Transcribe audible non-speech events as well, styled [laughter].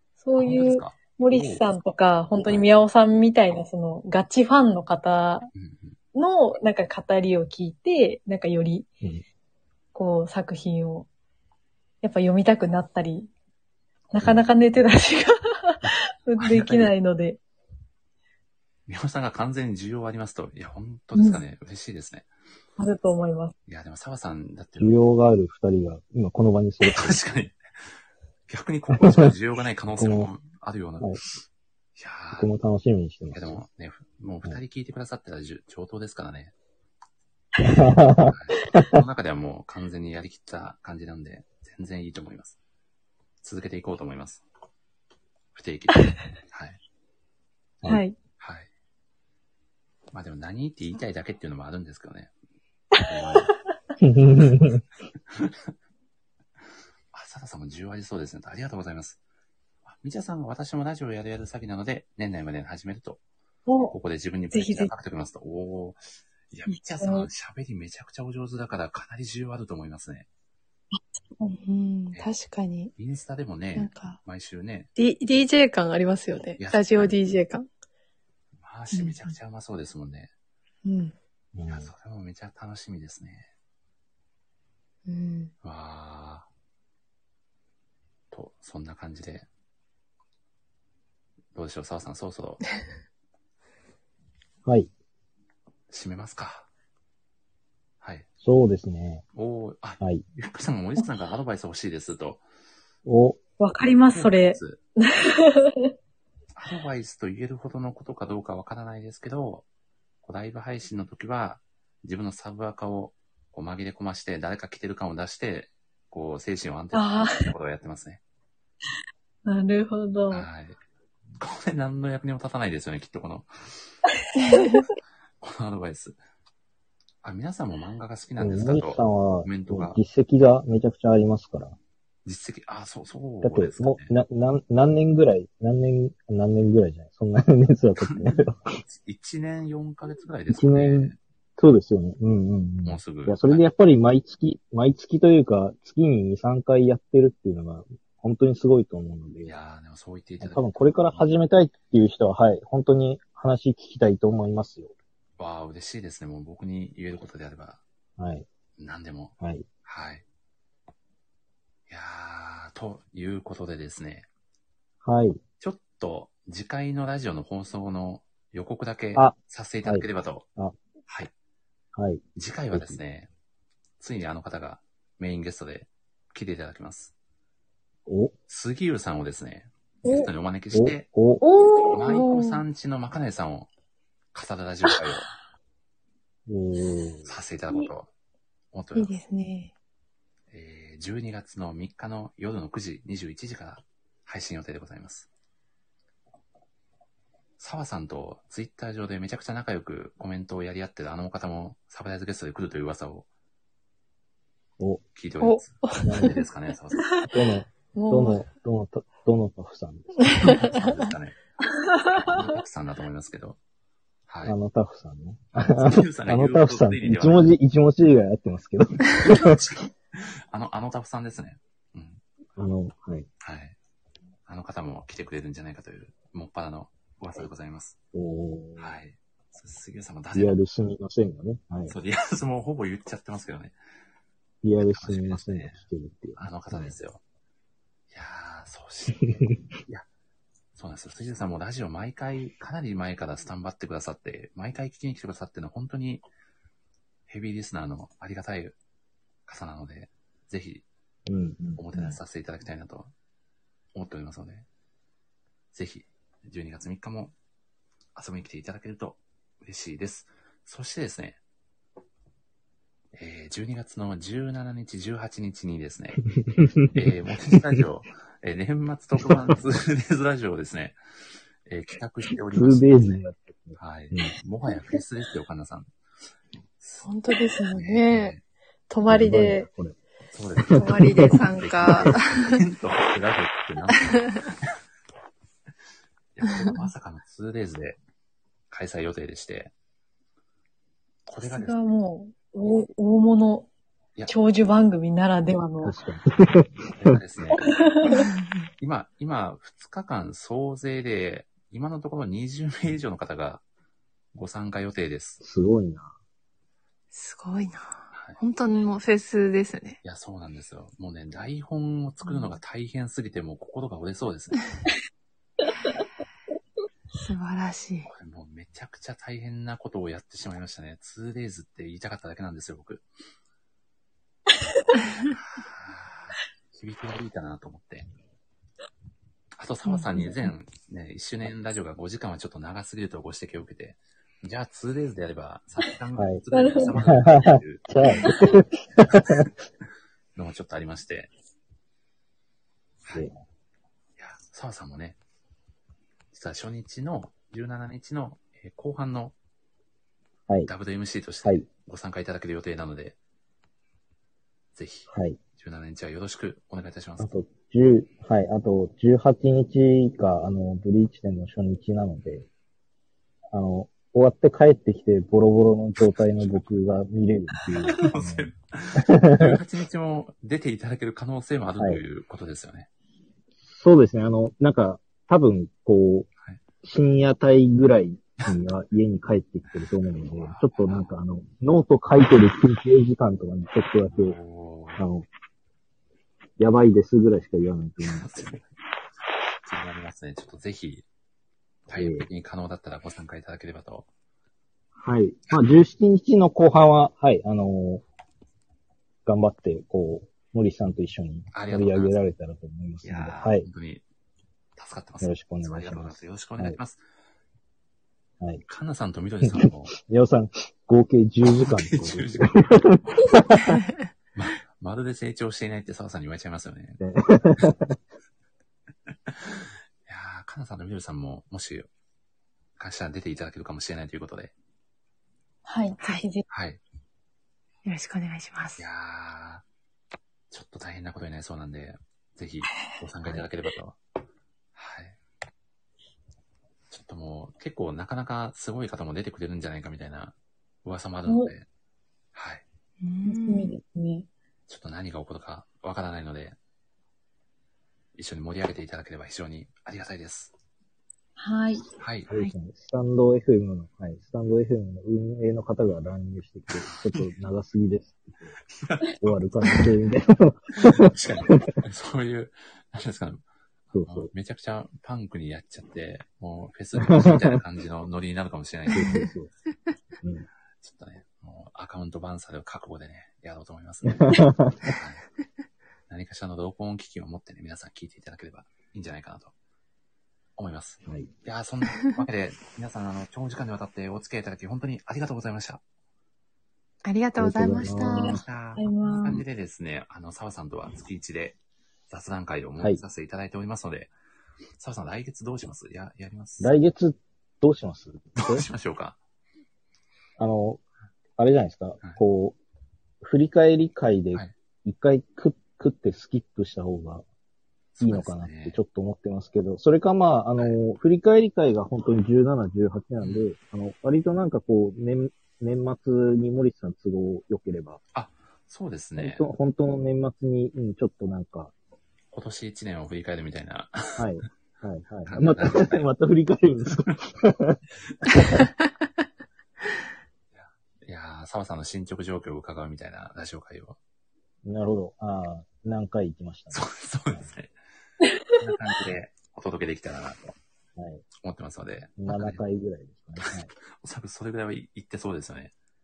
そうあ本当いでうすか森氏さんとか、本当に宮尾さんみたいな、その、ガチファンの方うんうんの、なんか語りを聞いて、なんかよりうん、こう、作品を、やっぱ読みたくなったり、なかなか寝てたしが、 [laughs] できないので、宮本さんが完全に需要ありますと、いや、本当ですかね。嬉しいですね。あると思います。いや、でも澤さんだって、需要がある二人が、今この場に揃ってる。確かに。逆にここにしか需要がない可能性もあるような。いはいやー僕も楽しみにしてまいやす。で [laughs] もね、ふもう二人聞いてくださってたらじゅ上等ですからね。はいこの中ではもう完全にやりきった感じなんで、全然いいと思います。続けていこうと思います。不定 [laughs] 期で。はい。はいはい。はい。まあでも何って言いたいだけっていうのもあるんですけど [laughs] ね。あ、サダさんも10ありそうですね。ありがとうございます。あみちゃさんが私もラジオやるやる詐欺なので、年内までに始めると、おここで自分にプレッシャぜひぜーひかけておきますと。おおー。いや、みちゃさん、喋りめちゃくちゃお上手だから、かなり需要あると思いますね。うん、確かに。インスタでもなんね、か、毎週ね、 D、DJ 感ありますよねいや。ラジオ DJ 感。回しめちゃくちゃうまそうですもんね。うん。うんいや、それもめちゃ楽しみですね。うん。わー。と、そんな感じで。どうでしょう、澤さん、そろそろはい。締めますか。はい。そうですね。おー、あ、はい。ゆっくさんが森下さんからアドバイス欲しいですと。お、わかります、それ。。 [laughs] アドバイスと言えるほどのことかどうかわからないですけど、こうライブ配信の時は、自分のサブアカをこう紛れ込まして、誰か来てる感を出して、こう、精神を安定させるってことをやってますね。なるほど。はい。これ何の役にも立たないですよね、きっと [laughs] この。このアドバイス。あ、皆さんも漫画が好きなんですか森内さと。んはコメントが、実績がめちゃくちゃありますから。実績、あ、そう、そだっうですて、かもね。う、な、なん、何年ぐらい、何年、何年ぐらいじゃないそんな年数は経ってない。 1年4ヶ月ぐらい [laughs] ですか一ね年。そうですよね。うんうんう。もうんすぐ。いや、それでやっぱり毎月、毎月というか、月に2、3回やってるっていうのが、本当にすごいと思うのいで、やー、でもそう言っていただけ多分これから始めたいっていう人は、はい、本当に話聞きたいと思いますよ。わあ、嬉しいですね。もう僕に言えることであれば、はい、何でも。はい。はい。いやー、ということでですね、はい。ちょっと次回のラジオの放送の予告だけあさせていただければと。はいあはい。はい。次回はですね、ついにあの方がメインゲストで来ていただきます。お、杉浦さんをですね、おゲストにお招きして、お、お、お舞妓さんちのまかないさんを語るラジオ会をえさせていただこうと思っておいりいます。ですね。えー12月の3日の夜の9時、21時から配信予定でございます。澤さんとツイッター上でめちゃくちゃ仲良くコメントをやり合ってるあのお方もサプライズゲストで来るという噂をお、聞いております。何ですかね、澤 [laughs] さん。どの、どもう、の、どのと、どのパフさんですそうですかね。たくさんだと思いますけど。はかい。あのタフさんね。ああのタフさん、一文字、一文字以外合ってますけど。 [laughs] あの、あのタフさんですね。うん。あの、はい。はい。あの方も来てくれるんじゃないかという、もっぱらの噂でございます。おーはい。杉浦さんも誰リアルすみませんがね。はい。そう、リアルスもうほぼ言っちゃってますけどね。リアルすみませんがしてるっていう。あの方ですよ。いやー、そうし、 [laughs] いや、そうなんですよ。杉浦さんもラジオ毎回、かなり前からスタンバってくださって、毎回聞きに来てくださってるのは本当にヘビーリスナーのありがたい方なので、ぜひうん。うんおもてなしさせていただきたいなと思っておりますので、ぜひ12月3日も遊びに来ていただけると嬉しいです。そしてですね、えー12月の17日、18日にですね、 [laughs] えー、モテラジオ、えー年末特番 2days ラジオをですね、えー企画しておりツまーす。デイズになってる。はい。うもはやフェスですよ、神田さん。本当ですよえね。泊まりで、これ。そうです。泊まりで参加。テントってラジオってなんだいや、これがまさかの 2days で開催予定でして、これがそれですがね、もう、大大物いや、長寿番組ならではの、確かに。これがですね、今、今、2日間総勢で、今のところ20名以上の方がご参加予定です。すごいな。すごいな。はい、い本当にもうフェスですね。や、そうなんですよ。もうね、台本を作るのが大変すぎて、もう心が折れそうですね。素晴らしい。これもうめちゃくちゃ大変なことをやってしまいましたね。2days って言いたかっただけなんですよ、僕。響きがいいかなと思って。あと、澤さんに以前、ね、1周年ラジオが5時間はちょっと長すぎるとご指摘を受けて、じゃあ 2days でやれば3時間はいずら収まるなっていうじゃあ、のもちょっとありまして。はい。いや、澤さんもね、実は初日の17日の、えー後半のはい。 WMC としはてい。ご参加いただける予定なので、ぜひはい。 17日はよろしくお願いいたします。あはと、10、はい。あと、18日が、あの、ブリーチ展の初日なので、あの、終わって帰ってきて、ボロボロの状態の僕が見れるっていう。 [laughs] 能性も18日も出ていただける可能性もあるとはいいうことですよね。そうですね。あの、なんか、多分、こ、はいう深夜帯ぐらいには家に帰ってきてると思うので、ちょっとなんかあの、ノート書いてる休憩時間とかにちょっとだけ、おーあ [laughs] の、やばいですぐらいしか言わないと思います。気になりますね。ちょっとぜひ、体力的に可能だったらご参加いただければと。はい。まあ、17日の後半は、はい、あの頑張って、こう、森さんと一緒にありがと盛うりございます上げられたらと思いますいのやで、ー、はい本。当に助かってます。よろしくお願いしますありがとうございます。よろしくお願いします。はい。カンナさんとみどりさんも、皆さん、合計10時間って [laughs] こと10で時す間ままるで成長していないって澤さんに言われちゃいますよね。 [laughs] いねやー、かなさんとみどりさんも、もし、会社出ていただけるかもしれないということで。はい、ぜひぜはい。よろしくお願いしまいすや。ー、ちょっと大変なことになりそうなんで、ぜひご参加いただければと。はい。ちょっともう、結構なかなかすごい方も出てくれるんじゃないかみたいな噂もあるので、はい。うひ、楽しみんですね。ちょっと何が起こるかわからないので、一緒に盛り上げていただければ非常にありがたいです。はい。はい。そうですねスタンド FM の、はい、スタンド FM の運営の方が乱入してきて、ちょっと長す [laughs] ぎですって言って。終わる可能性みたいな。 [laughs] 確かに。そういう、なんですかね。そうもそうう。めちゃくちゃパンクにやっちゃって、もうフェスみたいな感じのノリになるかもしれないけそどう [laughs] そうそう。うん、ちょっとね、もうアカウントバンサルを覚悟でね、やろうと思い [laughs] ます、ねはい何かしらの録音機器を持ってね、皆さん聞いていただければいいんじゃないかなと思います。 [laughs] はい。いやーそんなわけで、皆さん、あの、長時間にわたってお付き合いいただき、本当にありがとうございました。ありがとうございましありがとうございたま。した。ありこがとうございますんな感じでですね、あの、澤さんとは月1で雑談会を設けさせていただいておりますので、澤、さん来月どうしますや、やります。来月、どうしますどうしましょうかあの、あれじゃないですか。こう、振り返り会で、はい一回く食ってスキップした方がいいのかなってちょっと思ってますけど、そ,、れかまあ、あの、振り返り会が本当に17、18なんで、あの、割となんかこう、年、年末に森田さん都合良ければ、そうですね。本当本当の年末に、うん、ちょっとなん [laughs] か、今年1年を振り返るみたい [laughs] な。はい、はい、はい。また、 [laughs] また振り返るんですかいやー、澤さんの進捗状況を伺うみたいなラジオ会を。なるほど。 [laughs] ああ、何回行きましたそう、そうですね。こんな感じでお届けできたらなとね。はい。思ってますので、なんかね7回ぐらいですかね。はい。おそらくそれぐらいはい行ってそうですよね。